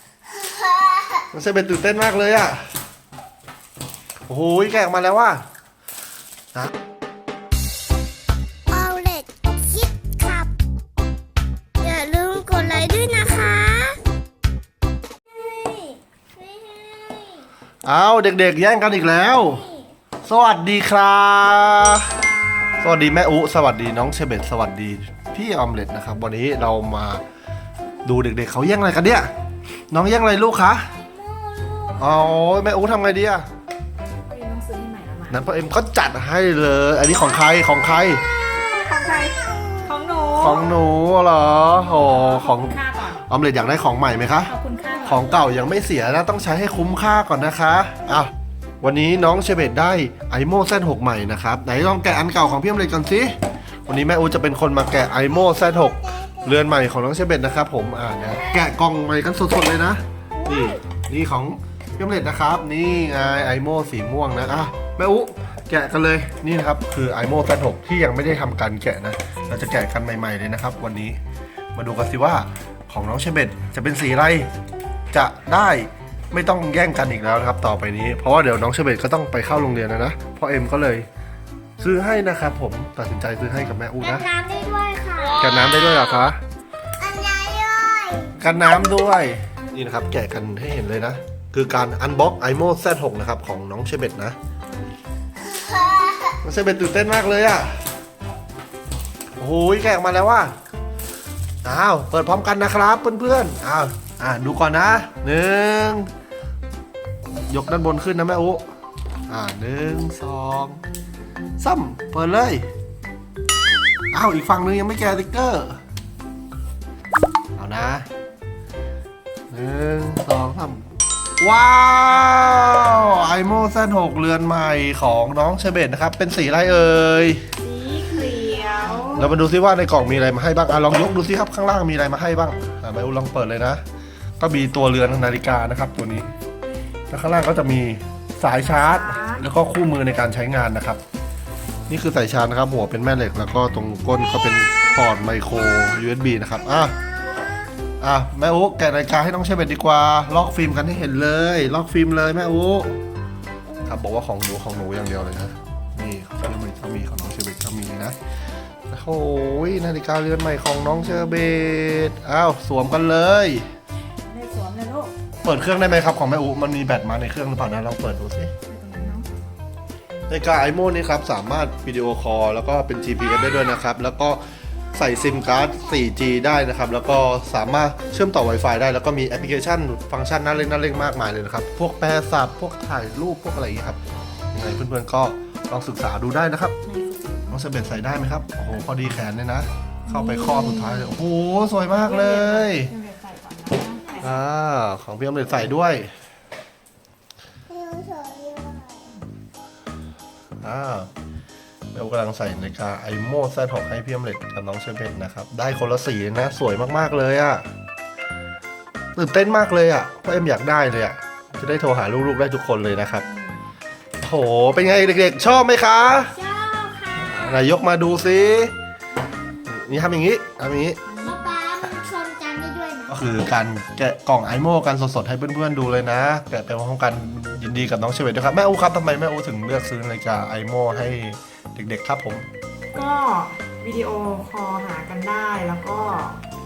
น้องเชเบตตื่นเต้นมากเลยอะ่ะ โอ้โหแกะออกมาแล้วว่านะเอาเล็กคิดขับ อย่าลืมกดไลค์ด้วยนะคะไม่ให้เอาเด็กๆ แย่งกันอีกแล้ว สวัสดีครับ สวัสดีแม่อุสวัสดีน้องเชเบตสวัสดีพี่ออมเล็ตนะครับ วันนี้เรามาดูเด็กๆเขาแย่งอะไรกันเนี่ย น้องแย่งอะไรลูกคะเอาแม่อุทำไงดีอะเอ็มต้องซื้อให้ใหม่แล้วมานั้นพ่อเอ็มก็จัดให้เลย อันนี้ของใครของใคร ของใคร ของหนูของหนูเหรอโอ้ของค่าก่อนออมเล็ตอยากได้ของใหม่ไหมคะ ขอบคุณค่าขก่ออนงเก่ายังไม่เสียนะต้องใช้ให้คุ้มค่าก่อนนะคะอะ วันนี้น้องเชเบตได้ไอโม่เซหกใหม่นะครับ ไหนลองแกะอันเก่าของพี่อมเลยก่อนสิวันนี้แม่อูจะเป็นคนมาแกะไอโม่เซหกเรือนใหม่ของน้องเชเบตนะครับ ผมอ่านี่ยแกะกล่องใหม่กันสดๆเลยนะ นี่นี่ของพี่อมเล็ตนะครับ นี่ไงไอโม่สีม่วงนะอะแม่อูแกะกันเลยนี่นะครับคือไอโม่เซหกที่ยังไม่ได้ทำการแกะนะ เราจะแกะกันใหม่ ๆเลยนะครับ วันนี้มาดูกันสิว่าของน้องเชเบตจะเป็นสีอะไรจะได้ ไม่ต้องแย่งกันอีกแล้วนะครับ ต่อไปนี้ เพราะว่าเดี๋ยวน้องเชเบตก็ต้องไปเข้าโรงเรียนแล้วนะพ่อเอ็มก็เลยซื้อให้นะครับผมตัดสินใจซื้อให้กับแม่อูกันนะ น้ำได้ด้วยค่ะกันน้ำได้ด้วยเหรอคะ อันนี้ด้วยกันน้ำด้วยนี่นะครับ แกะกันให้เห็นเลยนะ คือการอันบ็อก iMo Z6 นะครับ ของน้องเชเบตนะ น้องเชเบตตื่นเต้นมากเลยอะ่ะโอ้โหแกะออกมาแล้วว่าอ้าว เปิดพร้อมกันนะครับเพื่อนๆอ้าวอ่าดูก่อนนะหนึ่ง ยกด้านบนขึ้นนะแม่อุอ่าหนึ่งสองซ้ำเปิดเลย อ้าว อีกฝั่งนึงยังไม่แกะสติ๊กเกอร์ เอานะหนึ่งสองสามว้าวไอโมซันหกเรือนใหม่ของน้องเชเบตนะครับ เป็นสีอะไรเอ่ย สีเขียวเรามาดูซิว่าในกล่องมีอะไรมาให้บ้างอะลองยกดูซิครับข้างล่างมีอะไรมาให้บ้างอะไปลองเปิดเลยนะ ก็มีตัวเรือนนาฬิกานะครับตัวนี้ แล้วข้างล่างก็จะมีสายชาร์จ แล้วก็คู่มือในการใช้งานนะครับ นี่คือสายชาร์จนะครับ หัวเป็นแม่เหล็ก แล้วก็ตรงก้นก็เป็นพอร์ตไมโคร USB นะครับอะอะแม่อุ๊แกะนาฬิกาให้น้องเชเบตดีกว่าลอกฟิล์มกันให้เห็นเลยลอกฟิล์มเลยแม่อุ๊ครับบอกว่าของหนูของหนูอย่างเดียวเลยนะนี่ของเชเบตก็มีของน้องเชเบตก็มีนะโอ้ยนาฬิกาเรือนใหม่ของน้องเชอร์เบตอ้าวสวมกันเลย เปิดเครื่องได้ไหมครับของแม่อุมันมีแบตมาในเครื่องหรือเปล่านะลองเปิดดูสิไปตรงนั้นเนาะนาฬิกาไอโมนี่ครับสามารถวิดีโอคอลแล้วก็เป็น GPS ได้ด้วยนะครับ แล้วก็ใส่ซิมการ์ด 4G ได้นะครับ แล้วก็สามารถเชื่อมต่อ Wi-Fi ได้ แล้วก็มีแอปพลิเคชัน ฟังก์ชันน่าเล่นน่าเล่นมากมายเลยนะครับ พวกแปลสับพวกถ่ายรูปพวกอะไรอย่างเงี้ยครับยังไงเพื่อนๆก็ลองศึกษาดูได้นะครับในสุดน้องเชอร์เบตใส่ได้ไหมครับ โอ้โห พอดีแขนเลยนะ เข้าไปข้อสุดท้ายเลย โอ้โห สวยมากเลย อ่าของพี่อมเล็ตใส่ด้วยอ่าแมวกำลังใส่นาฬิกาไอโมแซหกให้พี่อมเล็ตกับน้องเชเบตนะครับ ได้คนละสีนะ สวยมากๆเลยอะ่ะตื่นเต้นมากเลยอะ่ะเพราะเอ็มอยากได้เลยอะ่ะจะได้โทรหาลูกๆได้ทุกคนเลยนะครับโหเป็นไงเด็กๆ ชอบไหมคะชอบค่ะไหนายกมาดูซินี่ทำอย่างนี้ทำอย่างนี้ ก็คือการแกะกล่องไอโมกันสดๆให้เพื่อนๆดูเลยนะแกะไปพร้อมกันยินดีกับน้องเชเวตด้วยครับแม่อูครับทำไมแม่อูถึงเลือกซื้อนาฬิกาไอโมให้เด็กๆครับผม ก็วิดีโอคอลหากันได้แล้วก็